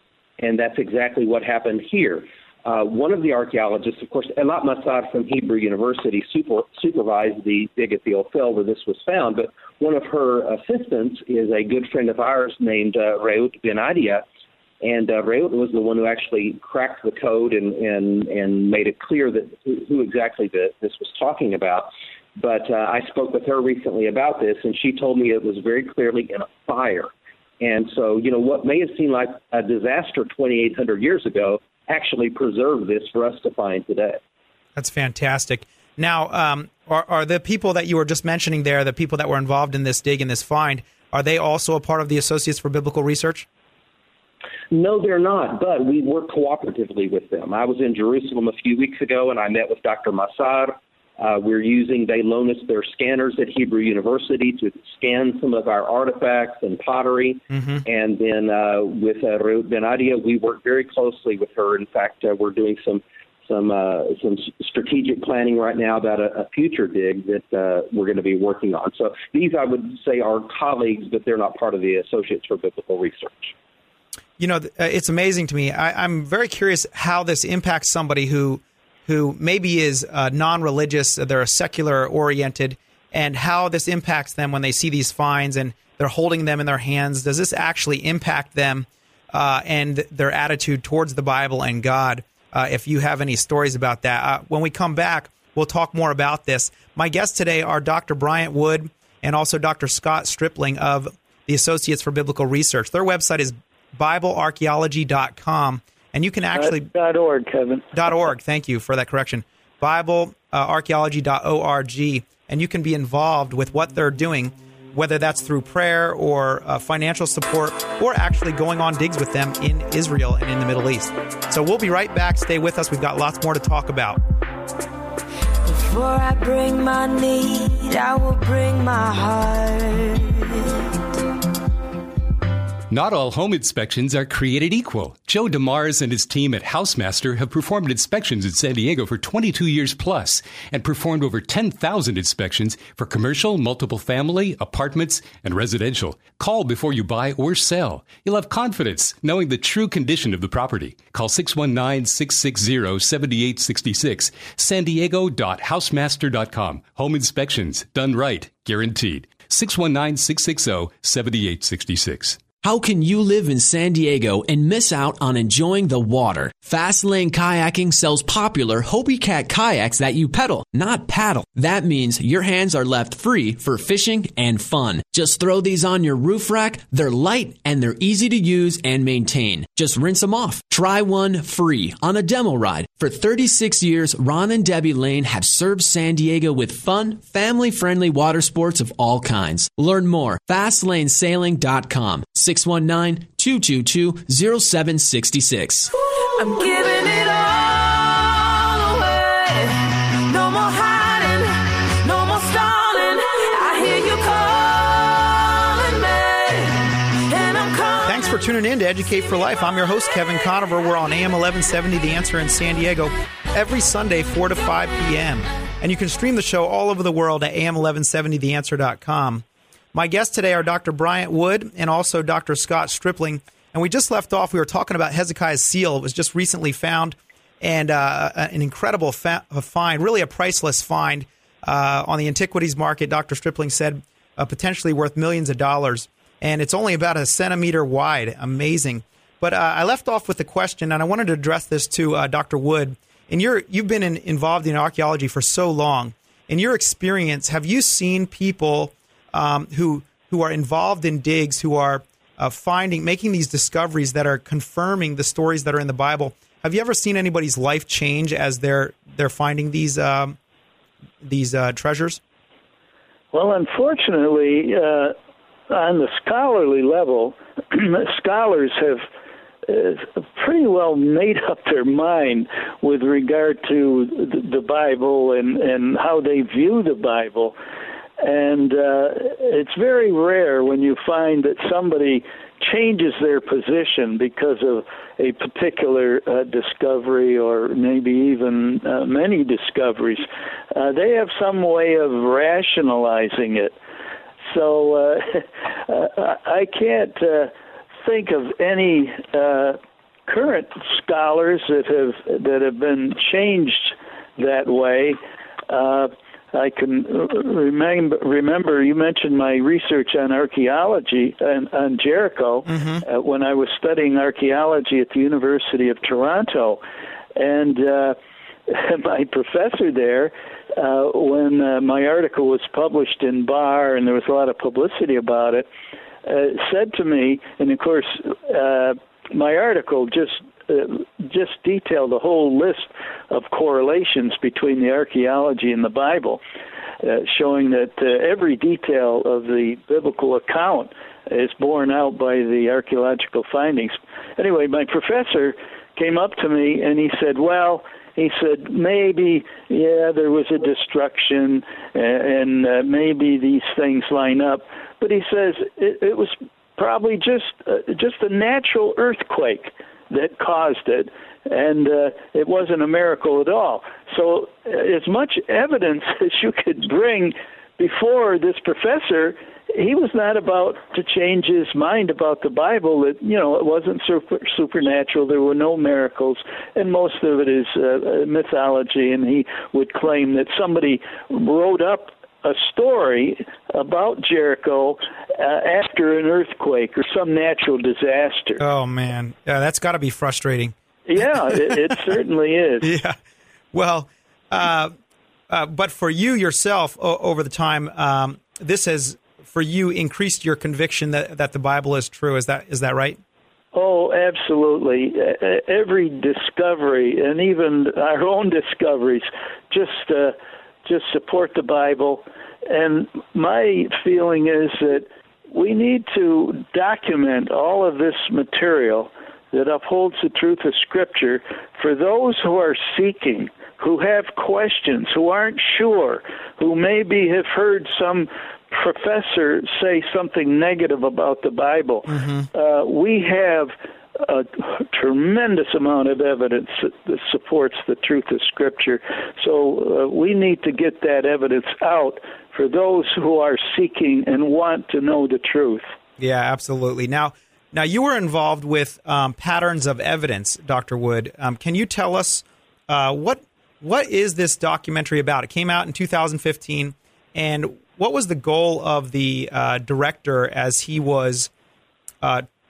And that's exactly what happened here. Uh, one of the archaeologists, of course, Eilat Mazar from Hebrew University, super, supervised the dig at the Ophel where this was found, but one of her assistants is a good friend of ours named uh, Reut Ben Aryeh, and uh, Reut was the one who actually cracked the code and, and, and made it clear that who, who exactly the, this was talking about. But uh, I spoke with her recently about this, and she told me it was very clearly in a fire. And so, you know, what may have seemed like a disaster 2,800 years ago actually preserved this for us to find today. That's fantastic. Now, um, are, are the people that you were just mentioning there, the people that were involved in this dig and this find, are they also a part of the Associates for Biblical Research? No, they're not, but we work cooperatively with them. I was in Jerusalem a few weeks ago and I met with Dr. Mazar. Uh, we're using, they loan us their scanners at Hebrew University to scan some of our artifacts and pottery. Mm-hmm. And then uh, with uh, Reut Ben Aryeh, we work very closely with her. In fact, uh, we're doing some some uh, some strategic planning right now about a, a future dig that uh, we're going to be working on. So these, I would say, are colleagues, but they're not part of the Associates for Biblical Research. You know, uh, it's amazing to me. I, I'm very curious how this impacts somebody who who maybe is uh, non-religious, they're secular oriented, and how this impacts them when they see these fines and they're holding them in their hands. Does this actually impact them uh, and their attitude towards the Bible and God? Uh, if you have any stories about that, uh, when we come back, we'll talk more about this. My guests today are Dr. Bryant Wood and also Dr. Scott Stripling of the Associates for Biblical Research. Their website is BibleArchaeology.com. And you can actually dot org, Kevin. dot org. Thank you for that correction. BibleArchaeology.org, and you can be involved with what they're doing, whether that's through prayer or uh, financial support, or actually going on digs with them in Israel and in the Middle East. So we'll be right back. Stay with us. We've got lots more to talk about. Before I bring my need, I will bring my heart. Not all home inspections are created equal. Joe DeMars and his team at Housemaster have performed inspections in San Diego for 22 years plus and performed over 10,000 inspections for commercial, multiple family, apartments, and residential. Call before you buy or sell. You'll have confidence knowing the true condition of the property. Call 619-660-7866. San Diego.housemaster.com. Home inspections done right, guaranteed. 619-660-7866. How can you live in San Diego and miss out on enjoying the water? Fastlane Kayaking sells popular Hobie Cat kayaks that you pedal, not paddle. That means your hands are left free for fishing and fun. Just throw these on your roof rack. They're light and they're easy to use and maintain. Just rinse them off. Try one free on a demo ride. For 36 years, Ron and Debbie Lane have served San Diego with fun, family friendly water sports of all kinds. Learn more. FastlaneSailing.com. 619 222 0766. I'm giving it all away. No more hiding, no more stalling. I hear you calling me, and I'm coming. Thanks for tuning in to Educate for Life. I'm your host, Kevin Conover. We're on AM 1170, The Answer in San Diego, every Sunday, 4 to 5 p.m. And you can stream the show all over the world at am1170theanswer.com. My guests today are Dr. Bryant Wood and also Dr. Scott Stripling. And we just left off, we were talking about Hezekiah's seal. It was just recently found and uh, an incredible fa- find, really a priceless find uh, on the antiquities market. Dr. Stripling said uh, potentially worth millions of dollars. And it's only about a centimeter wide. Amazing. But uh, I left off with a question, and I wanted to address this to uh, Dr. Wood. And you're, you've been in, involved in archaeology for so long. In your experience, have you seen people um, who who are involved in digs, who are uh, finding, making these discoveries that are confirming the stories that are in the Bible? Have you ever seen anybody's life change as they're they're finding these um, these uh, treasures? Well, unfortunately, uh, on the scholarly level, scholars have uh, pretty well made up their mind with regard to the, the Bible and, and how they view the Bible. And uh, it's very rare when you find that somebody changes their position because of a particular uh, discovery or maybe even uh, many discoveries. Uh, they have some way of rationalizing it. So uh, I can't uh, think of any uh, current scholars that have that have been changed that way. Uh, I can remember. Remember, you mentioned my research on archaeology and on Jericho Mm-hmm. uh, when I was studying archaeology at the University of Toronto, and uh, my professor there, uh, when uh, my article was published in BAR and there was a lot of publicity about it, uh, said to me, and of course, uh, my article just uh, just detail the whole list of correlations between the archaeology and the Bible, uh, showing that uh, every detail of the biblical account is borne out by the archaeological findings. Anyway, my professor came up to me and he said, "Well." He said maybe, yeah, there was a destruction, uh, and uh, maybe these things line up. But he says it, it was probably just uh, just a natural earthquake that caused it, and uh, it wasn't a miracle at all. So, uh, as much evidence as you could bring before this professor, he was not about to change his mind about the Bible. That you know, it wasn't super, supernatural. There were no miracles, and most of it is uh, mythology. And he would claim that somebody wrote up a story about Jericho uh, after an earthquake or some natural disaster. Oh man, yeah, that's got to be frustrating. Yeah, it, it certainly is. Yeah. Well, uh, uh, but for you yourself, o- over the time, um, this has for you increased your conviction that that the Bible is true. Is that is that right? Oh, absolutely. Every discovery, and even our own discoveries, just uh, just support the Bible. And my feeling is that we need to document all of this material that upholds the truth of Scripture for those who are seeking, who have questions, who aren't sure, who maybe have heard some professor say something negative about the Bible. Uh, we have a tremendous amount of evidence that, supports the truth of Scripture. So uh, we need to get that evidence out for those who are seeking and want to know the truth. Yeah, absolutely. Now, now you were involved with um, patterns of evidence, Doctor Wood. Um, can you tell us uh, what what is this documentary about? It came out in 2015, and what was the goal of the uh, director as he was, uh,